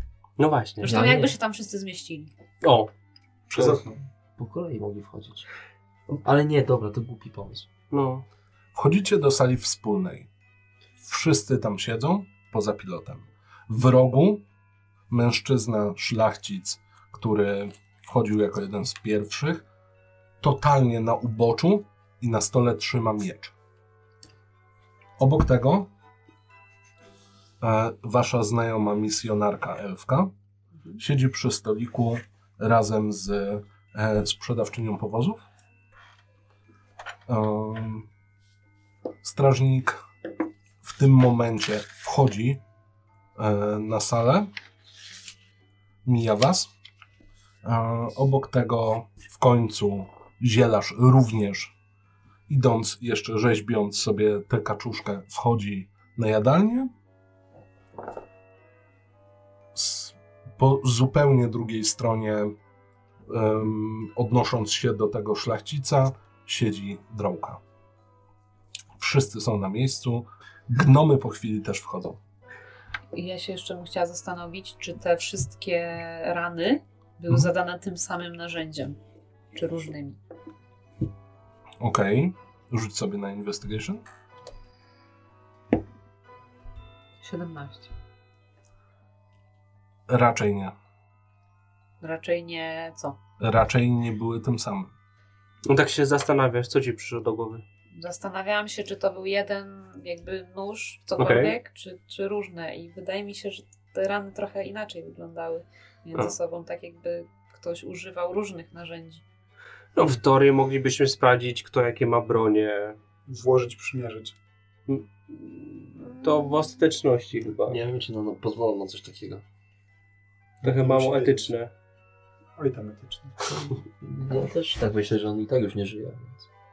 No właśnie. Zresztą Ja nie. jakby się tam wszyscy zmieścili. O, Przez okno. po kolei mogli wchodzić. Ale nie, dobra, to głupi pomysł. no. Wchodzicie do sali wspólnej. Wszyscy tam siedzą, poza pilotem. W rogu mężczyzna szlachcic, który wchodził jako jeden z pierwszych, totalnie na uboczu, i na stole trzyma miecz. Obok tego e, wasza znajoma misjonarka elfka siedzi przy stoliku razem z e, sprzedawczynią powozów. Em, strażnik w tym momencie wchodzi e, na salę, mija was. E, obok tego w końcu zielarz również, idąc jeszcze rzeźbiąc sobie tę kaczuszkę, wchodzi na jadalnię. Z, po zupełnie drugiej stronie, em, odnosząc się do tego szlachcica, siedzi drołka. Wszyscy są na miejscu. Gnomy po chwili też wchodzą. I Ja się jeszcze bym chciała zastanowić, czy te wszystkie rany były Mhm. zadane tym samym narzędziem, czy różnymi. Okej. Rzuć sobie na investigation. 17. Raczej nie. Raczej nie co? Raczej nie były tym samym. No tak się zastanawiasz, co ci przyszło do głowy? Zastanawiałam się, czy to był jeden jakby nóż, cokolwiek, czy, czy różne. I wydaje mi się, że te rany trochę inaczej wyglądały między A. sobą, tak jakby ktoś używał różnych narzędzi. No w teorii moglibyśmy sprawdzić, kto jakie ma bronie. Włożyć, przymierzyć. To w ostateczności chyba. Nie wiem, czy no, no, pozwolą na coś takiego. Trochę mało etyczne. Oj, tam etyczne. No też tak myślę, że on i tak już nie żyje. Więc...